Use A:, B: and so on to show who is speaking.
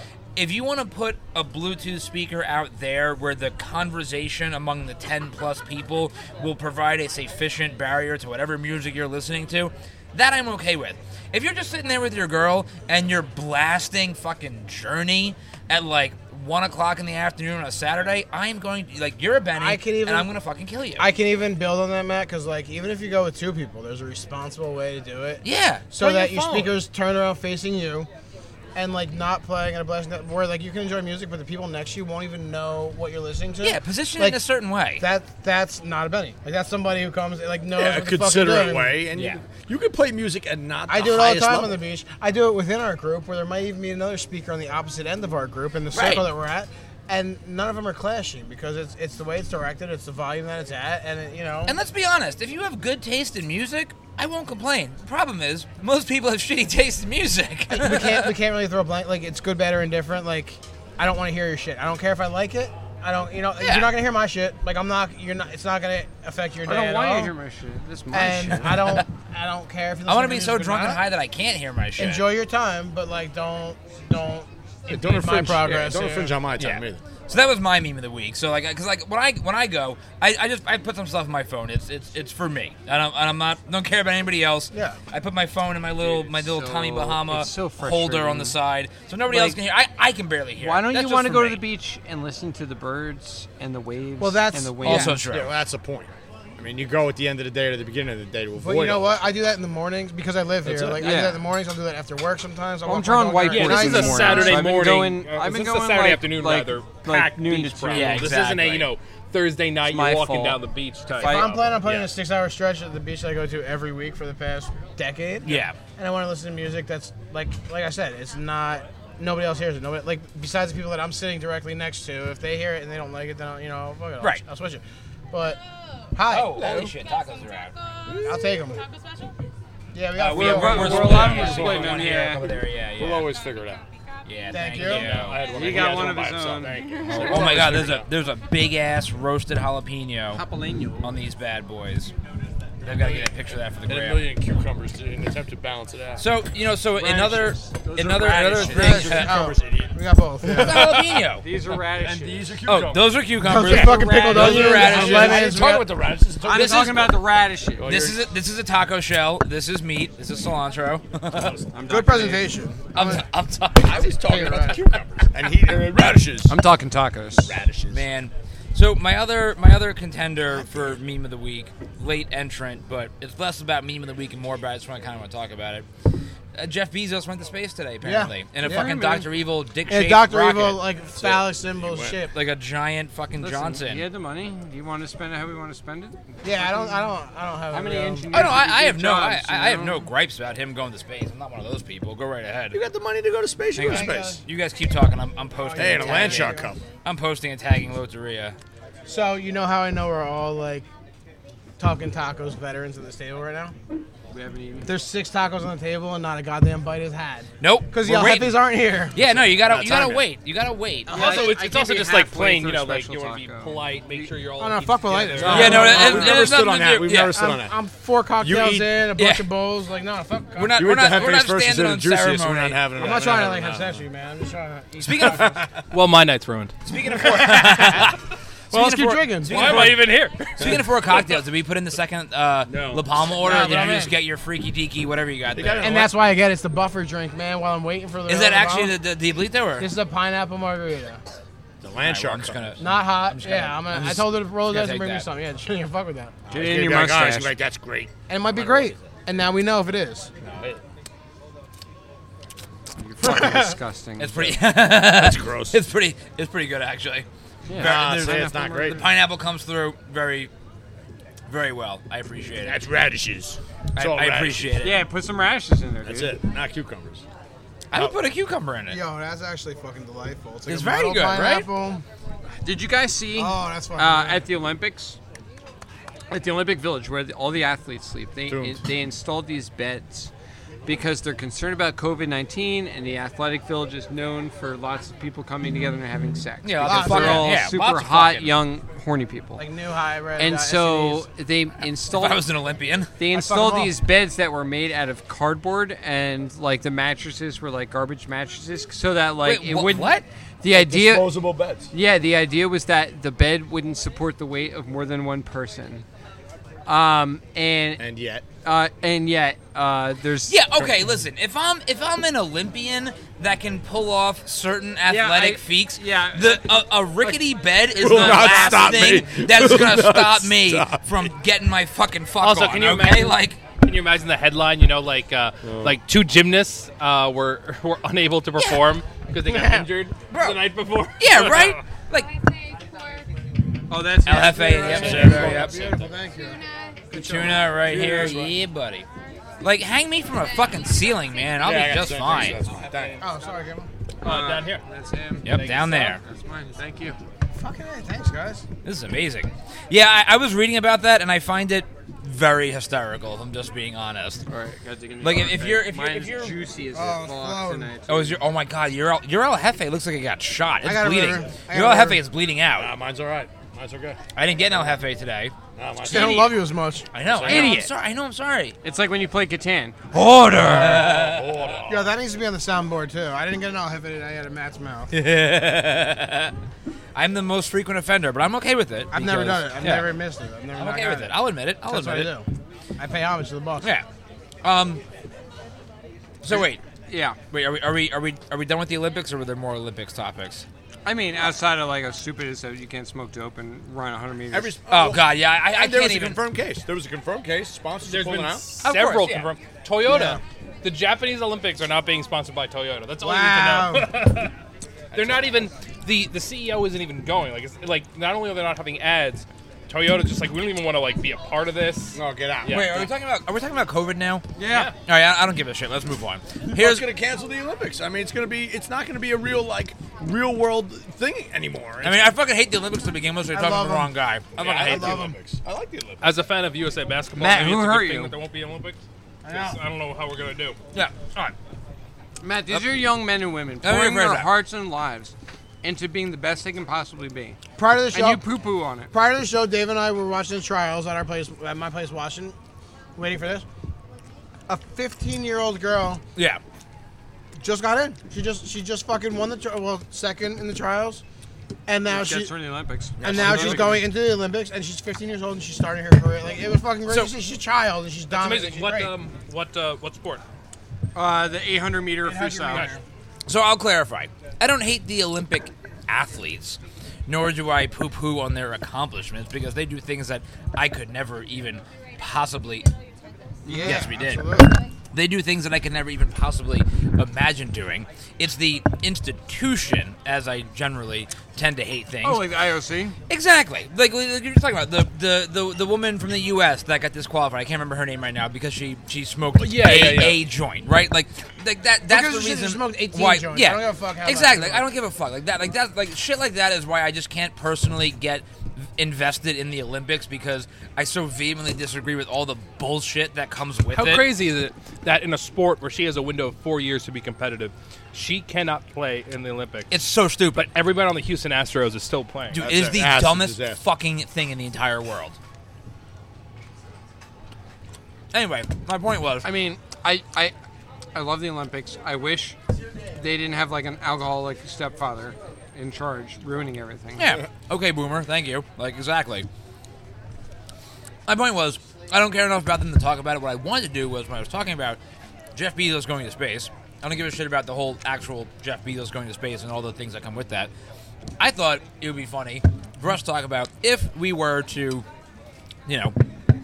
A: If you want to put a Bluetooth speaker out there where the conversation among the 10 plus people will provide a sufficient barrier to whatever music you're listening to, that I'm okay with. If you're just sitting there with your girl and you're blasting fucking Journey at like 1 o'clock in the afternoon on a Saturday, I'm going to, like, you're a Benny,
B: I can even-
A: and I'm going to fucking kill you.
B: I can even build on that, Matt, because like even if you go with two people, there's a responsible way to do it.
A: yeah.
B: So
C: Bring
B: that
C: your
B: your
C: phone.
B: speakers turn around facing you, and like not playing at a blast net- where like you can enjoy music, but the people next to you won't even know what you're listening to.
A: Yeah, position it
B: Like,
A: in a certain way.
B: That that's not a Benny. Like that's somebody who comes like knows.
D: Yeah,
B: what the fuck
D: a
B: they're
D: considerate
B: doing.
D: way, and
A: Yeah.
D: you, you can play music and not.
B: I do it all the
D: highest
B: time
D: level.
B: on the beach. I do it within our group where there might even be another speaker on the opposite end of our group in the circle
A: Right.
B: that we're at, and none of them are clashing because it's it's the way it's directed, it's the volume that it's at, and it, you know.
A: And let's be honest, if you have good taste in music, I won't complain. The problem is, most people have shitty taste in music.
B: we can't we can't really throw a blank like it's good, bad, or indifferent. Like I don't want to hear your shit. I don't care if I like it. I don't you know
A: Yeah.
B: you're not gonna hear my shit. Like I'm not you're not it's not gonna affect your day
E: I don't
B: at
E: want you
B: all.
E: to hear my shit. This is my
B: and
E: shit.
B: I don't I don't care if you.
A: I want to
B: listen
A: be
B: music
A: so
B: or
A: drunk and
B: not.
A: high that I can't hear my shit.
B: Enjoy your time, but like don't don't
D: Yeah, don't
B: impede my
D: infringe.
B: progress.
D: yeah,
B: here.
D: don't infringe on my time
A: Yeah.
D: either.
A: So that was my meme of the week. So like, because like when I when I go, I, I just I put some stuff in my phone. It's it's it's for me. I don't and I'm not don't care about anybody else.
B: Yeah.
A: I put my phone in my little
E: Dude,
A: my
E: it's
A: little Tommy
E: so-
A: Bahama
E: it's so
A: holder on
E: frustrating.
A: the side, so nobody else
E: Like,
A: can hear. I, I can barely hear.
E: Why don't you
A: want
E: want to go to the beach and listen to the birds and the waves?
B: Well, that's
E: and the wind?
A: Also
D: Yeah,
A: true.
D: well, that's the point. I mean, you go at the end of the day or the beginning of the day to avoid.
B: But you know
D: all
B: what? I do that in the mornings because I live here.
D: That's it.
B: Like I do
E: Yeah.
B: that in the mornings. I'll do that after work sometimes. I'll
E: Well, I'm
B: walk my
E: drawing
B: dog
E: white
B: during
C: yeah,
B: the
C: this
E: boards
B: night.
C: is
E: in
C: a
E: the morning,
C: Saturday
E: so I've been
C: morning.
E: going-
C: uh,
E: I've
C: this
E: been
C: is a
E: going,
C: Saturday
E: like-
C: afternoon
E: like-
C: rather.
E: like
C: packed
E: noon to
C: beach
E: three.
C: crowd.
A: Yeah,
C: This isn't a
A: exactly.
C: you know Thursday night
E: my
C: you're walking
E: fault.
C: down the beach type.
E: If
B: If I'm planning on putting
C: Yeah.
B: in a six-hour stretch at the beach that I go to every week for the past decade.
A: Yeah.
B: And I want to listen to music that's like, like I said, it's not. Nobody else hears it. Nobody like besides the people that I'm sitting directly next to. If they hear it and they don't like it, then I'll, you know, fuck it, I'll,
A: Right.
B: I'll switch it. But hi,
A: Oh, holy shit! Tacos are out.
B: I'll take them.
F: Taco special?
B: yeah, we got
A: we
B: four
A: have-
B: of
A: we're,
B: 'em.
E: we're allowed to display
A: one
E: them,
A: here,
E: yeah.
A: a couple there, yeah, yeah.
D: We'll always figure it out.
A: Yeah,
B: Thank
A: thank,
B: you. Oh.
A: you.
D: had
E: He
D: of
E: got
D: these
E: one of his
D: by himself,
E: own.
D: thank you.
A: Oh my god, there's a there's a big ass roasted jalapeno.
E: Papaleño.
A: on these bad boys. They've got to get a picture of that for the
D: And a
A: gram.
D: million cucumbers to, in an attempt to balance it out.
A: So you know, so another
E: Radishes. Those are
A: another another
E: radishes.
A: thing.
B: Radishes.
A: uh,
B: Oh, we got both. Yeah.
A: jalapeno.
E: These are radishes.
D: are
A: Oh, those are cucumbers.
B: Those are fucking pickled
A: Those are
B: onions,
A: radishes.
B: lemons, we
D: Talk
B: got-
D: about the radishes.
E: I'm
A: This is-
E: talking about the radishes.
A: This is a, this is a taco shell. This is meat. This is cilantro.
E: I'm
B: Good
E: talking-
B: presentation.
A: I'm, I'm talking.
D: I was talking about the cucumbers and he uh, radishes.
E: I'm talking tacos.
D: radishes.
A: Man, so my other my other contender for meme of the week, late entrant, but it's less about meme of the week and more about. I just want to kind of want to talk about it. Uh, Jeff Bezos went to space today, apparently, in a
B: Yeah,
A: fucking
E: man.
A: Doctor Evil dick
B: And
A: shaped
B: Doctor
A: rocket.
B: Evil like phallic symbol
D: went.
B: ship.
A: like a giant fucking
E: Listen,
A: Johnson.
E: He had the money. Do you want to spend it how we want to spend it? Um,
B: Yeah, I don't, I don't, I don't have.
E: How
B: a
E: many
B: real-
E: engineers?
A: Oh no, I,
E: did
A: I
E: good
A: have no, I,
E: jobs, you
A: I have
E: know?
A: no gripes about him going to space. I'm not one of those people. Go right ahead.
D: You got the money to go to space. You go to
B: Thank
D: space.
A: You guys keep talking. I'm, I'm posting.
D: Hey,
A: and
D: and a land
A: tagging-
D: shark cup.
A: I'm posting and tagging Loteria.
B: So you know how I know we're all like talking tacos veterans at this table right now.
E: We haven't even.
B: There's six tacos on the table and not a goddamn bite is had.
A: Nope.
B: Because
A: we're
B: y'all
A: waiting.
B: jeffies aren't here.
A: Yeah, no, you gotta
D: Not
A: you gotta
D: time
A: wait. You gotta wait.
E: Uh-huh.
C: Also,
E: I-
C: it's,
E: I
C: it's
E: can't
C: also
E: be
C: just like
E: halfway
C: plain,
E: through
C: you know,
E: a
C: like
E: special
C: you want to be
E: taco.
C: polite, make sure you're all.
B: Oh no,
C: eat
B: fuck
C: together.
B: politeness.
A: Yeah, no,
B: I'm-
A: it-
D: We've
A: it
D: never
A: has
D: stood
A: nothing
D: on
A: to
D: that.
A: do-
D: We've
A: yeah.
D: never stood on
B: I'm,
D: that.
B: I'm four cocktails
D: eat-
B: in, a bunch
A: yeah.
B: of bowls. Like, no, fuck.
A: We're not
D: You
A: we're
D: ate the
A: not, we're not
D: heaviest versus
A: standing
D: the
A: on
D: juiciest. We're
A: ceremony.
D: not having.
B: I'm not trying to like have sex with you, man. I'm just trying to. Eat
A: Speaking of
C: Well, my night's ruined.
A: speaking of four,
B: well, let's
A: of
B: keep
A: four-
B: drinking.
A: speaking
C: Why am I even here?
A: speaking of four cocktails, did we put in the second uh,
C: No.
A: La Palma order?
B: No,
A: or did
B: no,
A: you
B: man.
A: just get your freaky deaky whatever you got there?
D: got
A: Is
D: it.
B: and that's why I get it's the buffer drink, man. While I'm waiting for the.
A: that
B: Diablito.
A: actually the the Diablito or?
B: This is a pineapple margarita.
D: The land
A: Alright, well,
D: shark.
A: I'm just
D: cup.
A: gonna
B: Not hot.
A: just
B: yeah,
A: gonna-
B: I'm gonna.
A: I'm
B: i
A: just-
B: told her to roll
A: just
B: this
A: gonna
B: and bring me
A: take
B: something. Yeah, she didn't fuck with that.
E: Get
D: It's
E: it
D: gonna
E: in your
D: be like, "Oh, it's
E: mustache.
D: gonna be like, that's great.
B: And it might be great. And that we know if it is.
D: No, it
E: fucking disgusting.
A: It's pretty.
D: That's gross.
A: it's pretty. It's pretty good actually. Very-
E: Yeah. Nah,
A: there's-
E: see,
A: the
E: it's not great.
A: Pineapple comes through very, very well. I appreciate it.
D: That's radishes. It's
A: I,
D: all
A: I
D: radishes.
A: appreciate it.
E: yeah, put some rashes in there, dude.
D: That's it. Not cucumbers.
A: I would put a cucumber in it.
B: Yo, that's actually fucking delightful. It's, like
A: It's
B: a
A: very
B: muddled
A: good, right?
B: pineapple.
E: Did you guys see
B: Oh, that's fucking
E: uh,
B: good.
E: at the Olympics? At the Olympic Village, where the, all the athletes sleep, they
D: Doomed.
E: they installed these beds because they're concerned about COVID nineteen, and the athletic village is known for lots of people coming together and having sex.
A: Yeah,
E: because
A: lots of
E: they're
A: fucking-
E: all
A: yeah,
E: super
A: lots of
E: hot,
A: fucking-
E: young, horny people.
B: Like new hybrid.
E: and
B: uh,
E: so
B: STDs.
E: they
A: If
E: installed
A: I was an Olympian,
E: they
B: fuck 'em
E: installed
B: all.
E: these beds that were made out of cardboard and like the mattresses were like garbage mattresses so that like
A: Wait,
E: it
A: wha-
E: would
A: what?
E: the idea
D: Disposable beds.
E: yeah, the idea was that the bed wouldn't support the weight of more than one person. Um, and
D: And yet,
E: uh, and yet uh, there's
A: Yeah, okay, listen. If I'm if I'm an Olympian that can pull off certain athletic
E: I-
A: feats,
E: yeah.
A: the a, a rickety bed is the
D: Will not
A: last
D: stop
A: thing
D: me.
A: that's
D: Will
A: gonna
D: not
A: stop me
D: stop
A: from getting my fucking fuck
C: Also,
A: on.
C: can you
A: okay,
C: imagine-
A: like
C: Can you imagine the headline? You know, like uh, like two gymnasts uh, were were unable to perform because they got injured
A: Bro.
C: the night before.
A: yeah, right? Like
E: oh that's
A: LFA, yep,
C: Yeah.
A: yep,
B: Beautiful, thank you.
A: Tuna right here, yeah, buddy. Like hang me from a fucking ceiling, man. I'll
D: Yeah, I
A: be
D: got
A: just
D: you.
A: fine.
D: That's fine. Thank you.
B: Oh, sorry, Cameron.
C: Uh, down here.
E: That's him.
A: Yep,
C: Thank
A: down
C: you,
A: there.
E: That's mine. Thank you.
B: Fucking hey, thanks, guys.
A: This is amazing. Yeah, I, I was reading about that and I find it very hysterical. If I'm just being honest.
E: All right, got to give me
A: Like,
E: one
A: if
E: thing.
A: you're- if you're- if
E: Mine's
A: you're-
E: juicy as
B: Oh,
E: oh,
B: it's
E: fuck
B: flowing.
E: tonight.
A: Oh, is your? Oh my God, your El, your El Jefe looks like it got shot. It's
B: got a
A: bleeding.
B: river. I got
A: Your El
B: a
A: Jefe
B: river.
A: is bleeding out.
D: Nah, uh, mine's all right. Mine's okay.
A: I didn't get an El Jefe today.
D: Nah, mine's
B: They don't love you as much.
A: I know. I know, I'm
E: Idiot.
A: sorry. I know. I'm sorry.
E: It's like when you play Catan.
A: Order.
B: Yo, that needs to be on the soundboard too. I didn't get an all heavy today. I had a Matt's mouth.
A: I'm the most frequent offender, but I'm okay with it.
B: I've never
A: because-
B: done it. I've
A: yeah.
B: never missed it. I've never
A: I'm
B: not
A: okay
B: got
A: with it. I'll admit it. I'll
B: That's what I
A: admit
B: do. I pay homage to the boss.
A: it. Yeah. Um. So wait,
E: Yeah,
A: wait. Are we are we are we are we done with the Olympics, or were there more Olympics topics?
E: I mean outside of like a stupid is that you can't smoke dope and run 100 meters.
D: Every,
A: Oh God, yeah. I, I
D: And there
A: can't
D: was a
A: even.
D: confirmed case. There was a confirmed case. Sponsors are
C: There's
D: pulling
C: been
D: out.
C: several
A: course, yeah.
C: confirmed. Toyota. The Japanese Olympics are not being sponsored by Toyota. That's all
B: Wow.
C: you need to know. They're not even the the CEO isn't even going. Like it's, like not only are they not having ads, Toyota's just like we don't even want to like be a part of this.
D: No, Oh, get out.
C: Yeah.
A: Wait, are we talking about are we talking about COVID now? All
E: yeah.
A: right, I, I don't give a shit. Let's move on.
D: Here's
A: Here's
D: going to cancel the Olympics. I mean, it's going to be. It's not going to be a real like real world thing anymore.
A: I mean, I fucking hate the Olympics to begin with. So you're
B: I
A: talking
B: love
A: to the
B: 'em.
A: wrong guy. I fucking
C: Yeah, I
A: hate
D: I
A: the
D: love
B: love 'em.
D: Olympics. I like the Olympics.
C: As a fan of USA basketball,
E: Matt,
C: maybe
E: who
C: it's a good
E: hurt
C: thing
E: you?
C: that there won't be Olympics.
B: I know.
C: 'cause I don't know how we're gonna do.
A: Yeah. All right.
E: Matt, these are young men and women
A: Let me
E: pouring
A: rephrase
E: their
A: that.
E: hearts and lives into being the best they can possibly be.
B: Prior to the
E: And
B: show,
E: you poo poo on it.
B: prior to the show, Dave and I were watching the trials at our place, at my place, watching, waiting for this. A 15-year-old girl
A: Yeah.
B: just got in. She just she just fucking won the tri- well second in the trials, and now
E: Gets
B: she
E: her in the Olympics.
B: and now she's going into the Olympics and she's 15 years old and she's starting her career. Like it was fucking great.
A: So-
B: she's, she's a child and she's
C: It's
B: dominant.
C: amazing.
B: She's
C: What
B: great.
C: um what uh, what sport?
E: Uh, the 800 meter
B: How'd you
E: freestyle.
B: read it?
A: So I'll clarify. I don't hate the Olympic athletes, nor do I poo poo on their accomplishments because they do things that I could never even possibly.
B: Yeah,
A: Yes, we did.
B: absolutely.
A: They do things that I could never even possibly imagine doing. It's the institution, as I generally tend to hate things.
E: Oh, like the IOC.
A: Exactly. Like, like you're talking about the, the, the, the woman from the U.S. that got disqualified. I can't remember her name right now because she she smoked
C: yeah,
A: a,
C: yeah, yeah.
A: a joint, right? Like, like that. That's
B: Because
A: the
B: she
A: reason
B: smoked 18
A: why.
B: joints.
A: Yeah.
B: I don't give a fuck how much
A: exactly.
B: she
A: Like, I don't give a fuck. Like that. Like that. Like shit. Like that is why I just can't personally get invested in the Olympics because I so vehemently disagree with all the bullshit that comes with
C: How
A: it.
C: crazy is it that in a sport where she has a window of four years to be competitive, she cannot play in the Olympics,
A: It's so stupid.
C: but everybody on the Houston Astros is still playing.
A: Dude, it
D: That's
A: is
D: an
A: the
D: absolute
A: dumbest
D: disaster.
A: fucking thing in the entire world. Anyway, my point was.
E: I mean, I, I, I love the Olympics. I wish they didn't have like an alcoholic stepfather in charge, ruining everything.
A: Yeah. Okay, boomer. Thank you. Like exactly. My point was, I don't care enough about them to talk about it. What I wanted to do was when I was talking about Jeff Bezos going to space. I don't give a shit about the whole actual Jeff Bezos going to space and all the things that come with that. I thought it would be funny for us to talk about if we were to, you know,